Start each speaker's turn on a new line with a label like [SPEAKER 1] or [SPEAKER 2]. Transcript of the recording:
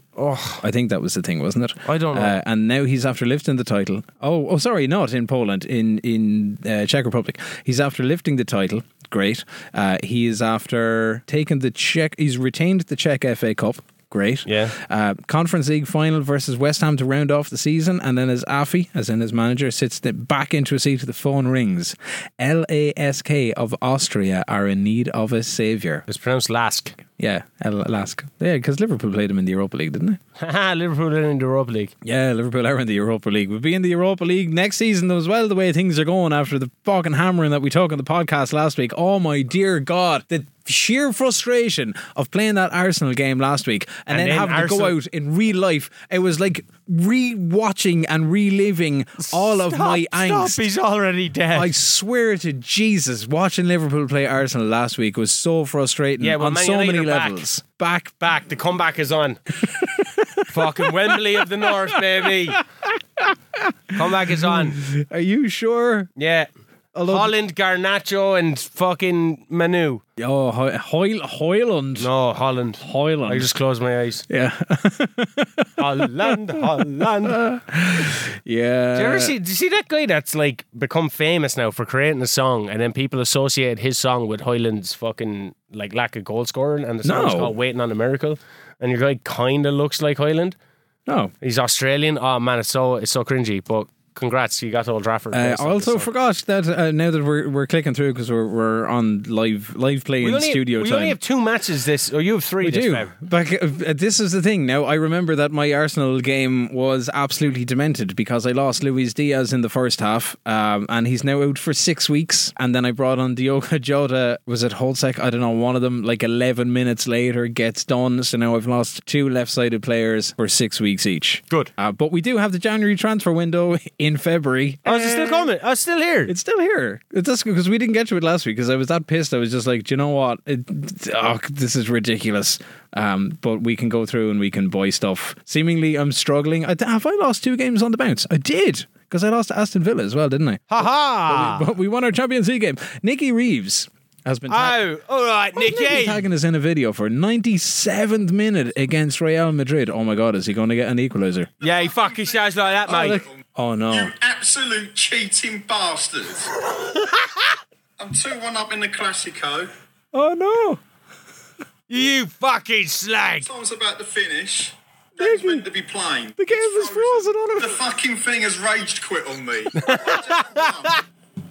[SPEAKER 1] Oh,
[SPEAKER 2] I think that was the thing, wasn't it?
[SPEAKER 1] I don't know.
[SPEAKER 2] Uh, and now he's after lifting the title. Oh, oh, sorry, not in Poland, in in uh, Czech Republic. He's after lifting the title. Great. Uh, he is after taking the Czech. He's retained the Czech FA Cup. Great.
[SPEAKER 1] Yeah.
[SPEAKER 2] Uh, Conference League final versus West Ham to round off the season, and then as Afi, as in his manager, sits th- back into a seat. The phone rings. LASK of Austria are in need of a saviour.
[SPEAKER 1] it's pronounced Lask.
[SPEAKER 2] Yeah, LASK. Yeah, because Liverpool played them in the Europa League, didn't they?
[SPEAKER 1] Haha, Liverpool in the Europa League.
[SPEAKER 2] Yeah, Liverpool are in the Europa League. We'll be in the Europa League next season as well, the way things are going after the fucking hammering that we took on the podcast last week. Oh my dear God. The sheer frustration of playing that Arsenal game last week and,
[SPEAKER 1] And
[SPEAKER 2] then,
[SPEAKER 1] then
[SPEAKER 2] having to
[SPEAKER 1] Arsenal-
[SPEAKER 2] go out in real life. It was like re watching and reliving all of my angst.
[SPEAKER 1] He's already dead.
[SPEAKER 2] I swear to Jesus, watching Liverpool play Arsenal last week was so frustrating
[SPEAKER 1] Yeah, well,
[SPEAKER 2] on
[SPEAKER 1] Man
[SPEAKER 2] so
[SPEAKER 1] United
[SPEAKER 2] many
[SPEAKER 1] are back.
[SPEAKER 2] levels. Back,
[SPEAKER 1] Back. The comeback is on. fucking Wembley of the North, baby. comeback is on.
[SPEAKER 2] Are you sure?
[SPEAKER 1] Yeah.
[SPEAKER 2] Although-
[SPEAKER 1] Holland, Garnacho, and fucking Manu.
[SPEAKER 2] Oh, Hoy- Hoy- Hoyland.
[SPEAKER 1] No, Holland.
[SPEAKER 2] Hoyland.
[SPEAKER 1] I just closed my eyes.
[SPEAKER 2] Yeah.
[SPEAKER 1] Holland, Holland.
[SPEAKER 2] Yeah.
[SPEAKER 1] do you ever see? Do you see that guy that's like become famous now for creating a song, and then people associate his song with Hoyland's fucking like lack of goal scoring, and the song's
[SPEAKER 2] No.
[SPEAKER 1] called "Waiting on a Miracle," and your guy kind of looks like Hoyland.
[SPEAKER 2] No.
[SPEAKER 1] He's Australian. Oh man, it's so it's so cringy. But congrats, you got Old Trafford.
[SPEAKER 2] Uh, I
[SPEAKER 1] based on
[SPEAKER 2] also
[SPEAKER 1] this song.
[SPEAKER 2] forgot that uh, now that we're, we're clicking through because we're, we're on live live play
[SPEAKER 1] we
[SPEAKER 2] in
[SPEAKER 1] only,
[SPEAKER 2] studio
[SPEAKER 1] we
[SPEAKER 2] time.
[SPEAKER 1] only have two matches this, or you have three.
[SPEAKER 2] we
[SPEAKER 1] this
[SPEAKER 2] do.
[SPEAKER 1] time.
[SPEAKER 2] Back, uh, this is the thing. Now I remember that my Arsenal game was absolutely demented because I lost Luis Diaz in the first half, um, and he's now out for six weeks. And then I brought on Diogo Jota. Was it Holsek? I don't know. One of them, like eleven minutes later, gets done. So now I've lost two left-sided players for six weeks each.
[SPEAKER 1] Good.
[SPEAKER 2] Uh, but we do have the January transfer window in February.
[SPEAKER 1] Oh, is it still coming? Oh, it's still here.
[SPEAKER 2] It's still here. It's just because we didn't get to it last week because I was that pissed. I was just like, do you know what? It, oh, this is ridiculous. Um, but we can go through and we can buy stuff. Seemingly, I'm struggling. I, have I lost two games on the bounce? I did because I lost to Aston Villa as well, didn't I?
[SPEAKER 1] ha ha.
[SPEAKER 2] But we won our Champions League game. Nikki Reeves has been. tag-
[SPEAKER 1] Oh, all right,
[SPEAKER 2] Nikki
[SPEAKER 1] Nicky.
[SPEAKER 2] tagging us in a video for 97th minute against Real Madrid. Oh my God, is he going to get an equaliser?
[SPEAKER 1] Yeah, he fucking sounds like that,
[SPEAKER 2] Oh,
[SPEAKER 1] mate.
[SPEAKER 2] look- oh no.
[SPEAKER 3] absolute cheating bastards. I'm 2 1 up in the Classico.
[SPEAKER 2] Oh no.
[SPEAKER 1] You fucking slag.
[SPEAKER 3] Time's about to finish. It's meant to be playing.
[SPEAKER 2] The game was frozen on
[SPEAKER 3] The
[SPEAKER 2] him.
[SPEAKER 3] fucking thing has rage quit on me. I